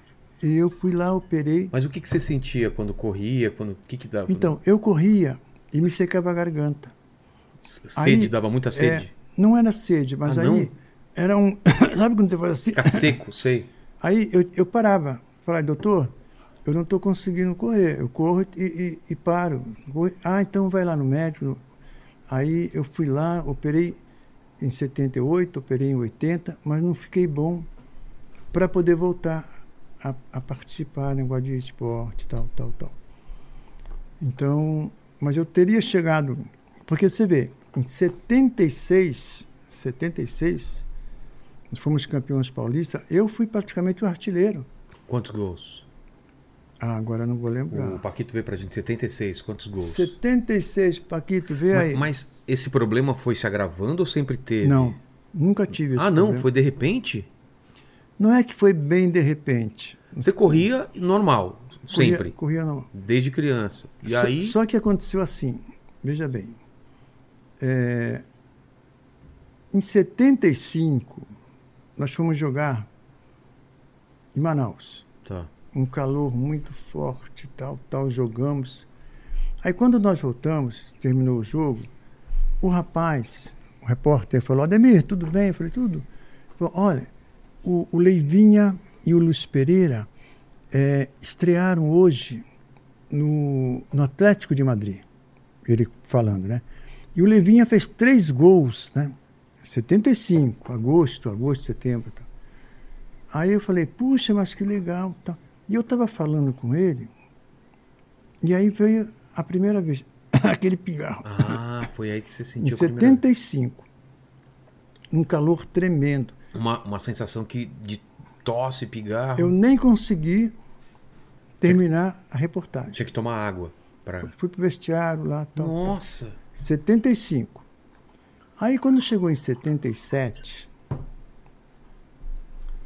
e eu fui lá, operei. Mas o que, que você sentia quando corria? Quando... O que, que dava? Então, eu corria e me secava a garganta. S- sede, aí- dava muita É, sede. não era sede, mas Ah, aí não? era um. Sabe quando você faz assim? Ficar seco, sei. Aí eu, eu parava. Falei, doutor, eu não estou conseguindo correr. Eu corro e, e- e paro. Corro- Ah, então vai lá no médico. Aí eu fui lá, operei em 78, operei em 80, mas não fiquei bom para poder voltar a, a participar, negócio de esporte, tal, tal, tal. Então, mas eu teria chegado, porque você vê, em 76, 76, nós fomos campeões paulistas, eu fui praticamente o artilheiro. Quantos gols? Ah, agora eu não vou O lembrar. Paquito veio pra gente, 76. Quantos gols? 76, Paquito, vê aí. Mas, é mas esse problema foi se agravando ou sempre teve? Não, nunca tive esse Ah, não? problema. Foi de repente? Não é que foi bem de repente. Você corria normal, Corria- sempre. Corria não. Desde criança. E só, aí. só que aconteceu assim, veja bem. É, em 75, nós fomos jogar em Manaus. Tá. Um calor muito forte, tal, tal, jogamos. Aí quando nós voltamos, terminou o jogo, o rapaz, o repórter, falou, Ademir, tudo bem? Eu falei, tudo. Ele Falou, olha, o, o Leivinha e o Luiz Pereira eh, estrearam hoje no, no Atlético de Madrid. Ele falando, né? E o Leivinha fez três gols, né? 75, agosto, agosto, setembro. Tal. Aí eu falei, puxa, mas que legal. Tal. E eu estava falando com ele, e aí veio a primeira vez, aquele pigarro. Ah, foi aí que você Em sentiu. a primeira- 75. Um calor tremendo. Uma, uma sensação que de tosse, pigarro. Eu nem consegui terminar a reportagem. Tinha que tomar água. Pra... Fui pro vestiário lá, Então, tá. tal, tal. Nossa! 75. Aí quando chegou em 77,